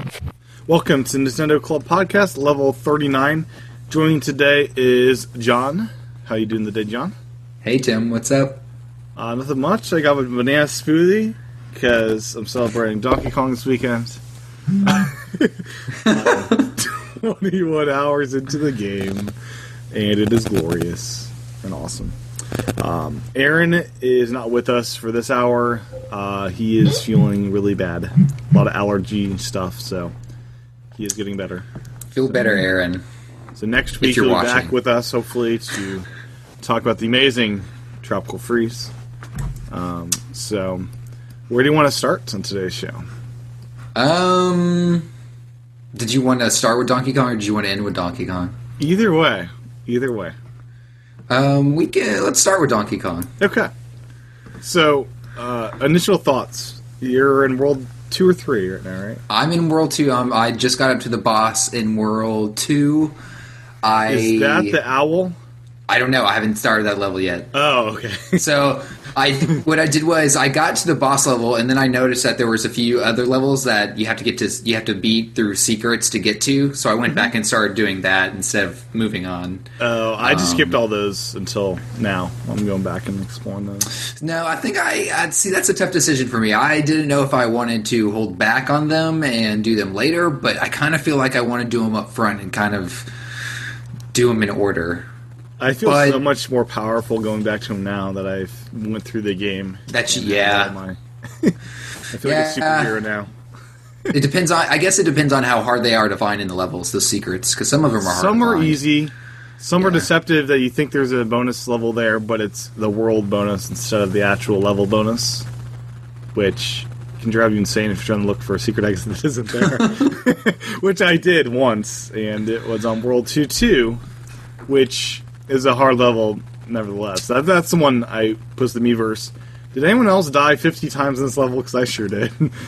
Welcome to Nintendo Club Podcast Level 39. Joining today is John. How you doing today, John? Hey Tim, what's up? Uh, nothing much. I got a banana smoothie because I'm celebrating Donkey Kong this weekend. Uh, 21 hours into the game, and it is glorious and awesome. Um, Aaron is not with us for this hour. Uh, he is feeling really bad. A lot of allergy stuff, so he is getting better. Feel better, Aaron. So next week you're you'll be watching. back with us, hopefully, to talk about the amazing tropical freeze. Um, so, where do you want to start on today's show? Um, did you want to start with Donkey Kong or did you want to end with Donkey Kong? Either way, either way. Um, we can let's start with Donkey Kong. Okay. So, uh, initial thoughts. You're in world two or three right now, right? I'm in World Two. Um, I just got up to the boss in World Two. I Is that the owl? I don't know. I haven't started that level yet. Oh, okay. So I what I did was I got to the boss level and then I noticed that there was a few other levels that you have to get to you have to beat through secrets to get to. So I Mm-hmm. went back and started doing that instead of moving on. Oh, I just skipped Um. all those until now. I'm going back and exploring those. No, I think I I'd see that's a tough decision for me. I didn't know if I wanted to hold back on them and do them later, but I kind of feel like I want to do them up front and kind of do them in order. I feel But- so much more powerful going back to them now that I've went through the game. That's Oh, yeah. my. I feel like a Yeah. superhero now. It depends on I guess it depends on how hard they are to find in the levels, the secrets, because some of them are hard. Some to are find. easy, some are Yeah. deceptive that you think there's a bonus level there, but it's the world bonus instead of the actual level bonus, which can drive you insane if you're trying to look for a secret exit that isn't there. which I did once, and it was on World 2 2, which is a hard level nevertheless. That, that's the one I posted the Miiverse. Did anyone else die 50 times in this level? Because I sure did.